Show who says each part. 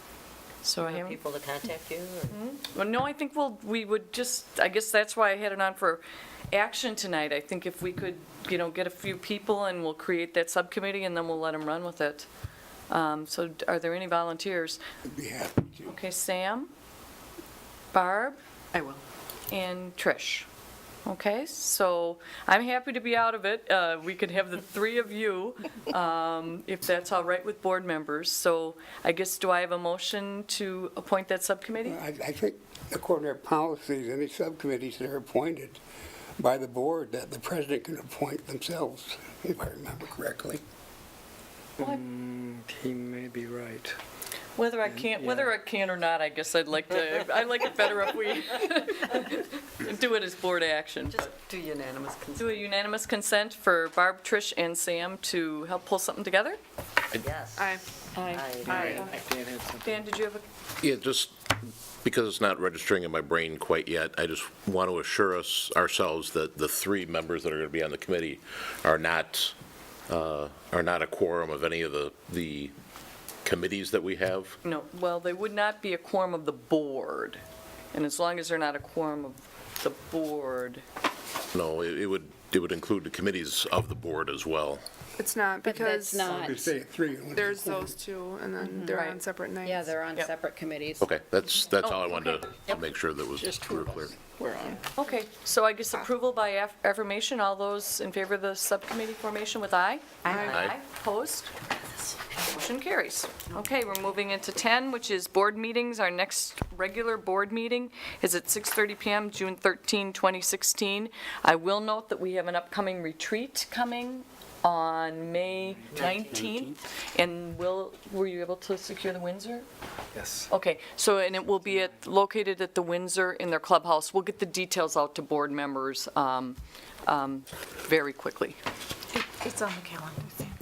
Speaker 1: So I
Speaker 2: For
Speaker 1: haven't,
Speaker 2: people to contact you, or
Speaker 1: well, no, I think we'll, we would just, I guess that's why I had it on for action tonight. I think if we could, you know, get a few people and we'll create that subcommittee and then we'll let them run with it. Um, So are there any volunteers?
Speaker 3: I'd be happy to.
Speaker 1: Okay, Sam, Barb,
Speaker 4: I will.
Speaker 1: and Trish. Okay, so I'm happy to be out of it. Uh, We could have the three of you, um, if that's all right with board members. So I guess, do I have a motion to appoint that subcommittee?
Speaker 3: I, I think according to our policies, any subcommittees that are appointed by the board, that the president can appoint themselves, if I remember correctly.
Speaker 5: He may be right.
Speaker 1: Whether I can, whether I can or not, I guess I'd like to, I like it better if we do it as board action.
Speaker 4: Just do unanimous consent.
Speaker 1: Do a unanimous consent for Barb, Trish, and Sam to help pull something together?
Speaker 2: yes.
Speaker 4: Aye.
Speaker 2: Aye.
Speaker 5: Dan had something.
Speaker 1: Dan, did you have a
Speaker 6: Yeah, just because it's not registering in my brain quite yet, I just want to assure us, ourselves, that the three members that are going to be on the committee are not, uh, are not a quorum of any of the, the committees that we have.
Speaker 1: No, well, they would not be a quorum of the board, and as long as they're not a quorum of the board,
Speaker 6: No, it it would, it would include the committees of the board as well.
Speaker 7: It's not
Speaker 8: But that's
Speaker 7: because
Speaker 8: not, Mm-hmm.
Speaker 3: You say three. and one is
Speaker 7: there's
Speaker 3: appointed.
Speaker 7: those two and then they're on
Speaker 1: Right.
Speaker 7: separate nights.
Speaker 8: yeah, they're on
Speaker 1: Yep.
Speaker 8: separate committees.
Speaker 6: Okay, that's, that's all I wanted to make sure that was
Speaker 4: Oh, Just two
Speaker 6: real
Speaker 4: of
Speaker 6: clear.
Speaker 4: us. We're on.
Speaker 1: okay, so I guess approval by aff- affirmation, all those in favor of the subcommittee formation with aye?
Speaker 6: Aye.
Speaker 1: Opposed? Motion carries. Okay, we're moving into 10, which is board meetings. Our next regular board meeting is at 6:30 PM, June 13, 2016. I will note that we have an upcoming retreat coming on May 19th. And will, were you able to secure the Windsor?
Speaker 5: Yes.
Speaker 6: Oh,
Speaker 1: Okay, so, and it will be at, located at the Windsor in their clubhouse. We'll get the details out to board members um, um, very quickly.
Speaker 4: It's on the calendar.